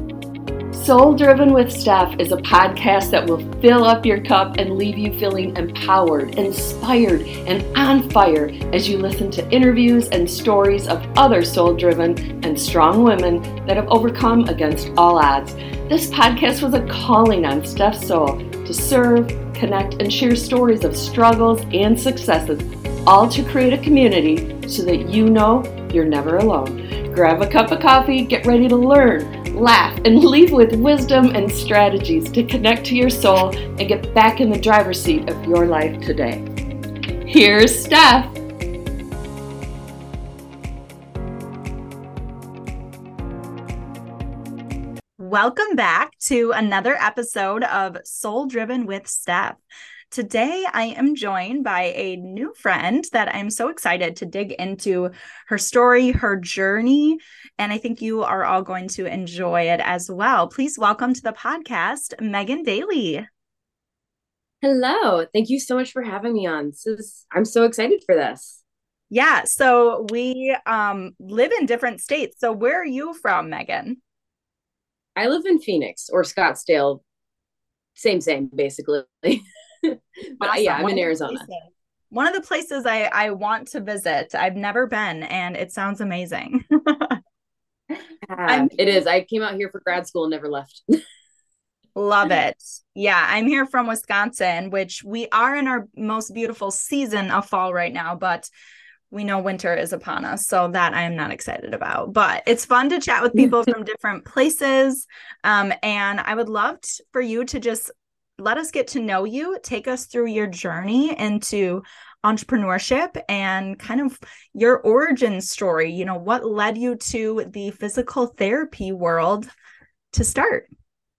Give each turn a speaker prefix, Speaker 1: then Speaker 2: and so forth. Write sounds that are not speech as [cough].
Speaker 1: Soul Driven with Steph is a podcast that will fill up your cup and leave you feeling empowered, inspired, and on fire as you listen to interviews and stories of other soul driven and strong women that have overcome against all odds. This podcast was a calling on Steph's soul to serve, connect, and share stories of struggles and successes, all to create a community so that you know you're never alone. Grab a cup of coffee, get ready to learn laugh, and [laughs] leave with wisdom and strategies to connect to your soul and get back in the driver's seat of your life today. Here's Steph.
Speaker 2: Welcome back to another episode of Soul Driven with Steph. Today, I am joined by a new friend that I'm so excited to dig into her story, her journey, and I think you are all going to enjoy it as well. Please welcome to the podcast, Megan Daley.
Speaker 3: Hello. Thank you so much for having me on. This is, I'm so excited for this.
Speaker 2: Yeah. So we um, live in different states. So where are you from, Megan?
Speaker 3: I live in Phoenix or Scottsdale. Same, same, basically. [laughs] but awesome. yeah, I'm One in Arizona.
Speaker 2: One of the places I, I want to visit. I've never been, and it sounds amazing. [laughs]
Speaker 3: uh, it is. I came out here for grad school and never left. [laughs]
Speaker 2: Love it. Yeah, I'm here from Wisconsin, which we are in our most beautiful season of fall right now, but we know winter is upon us. So that I am not excited about. But it's fun to chat with people [laughs] from different places. Um, and I would love t- for you to just let us get to know you, take us through your journey into entrepreneurship and kind of your origin story. You know, what led you to the physical therapy world to start?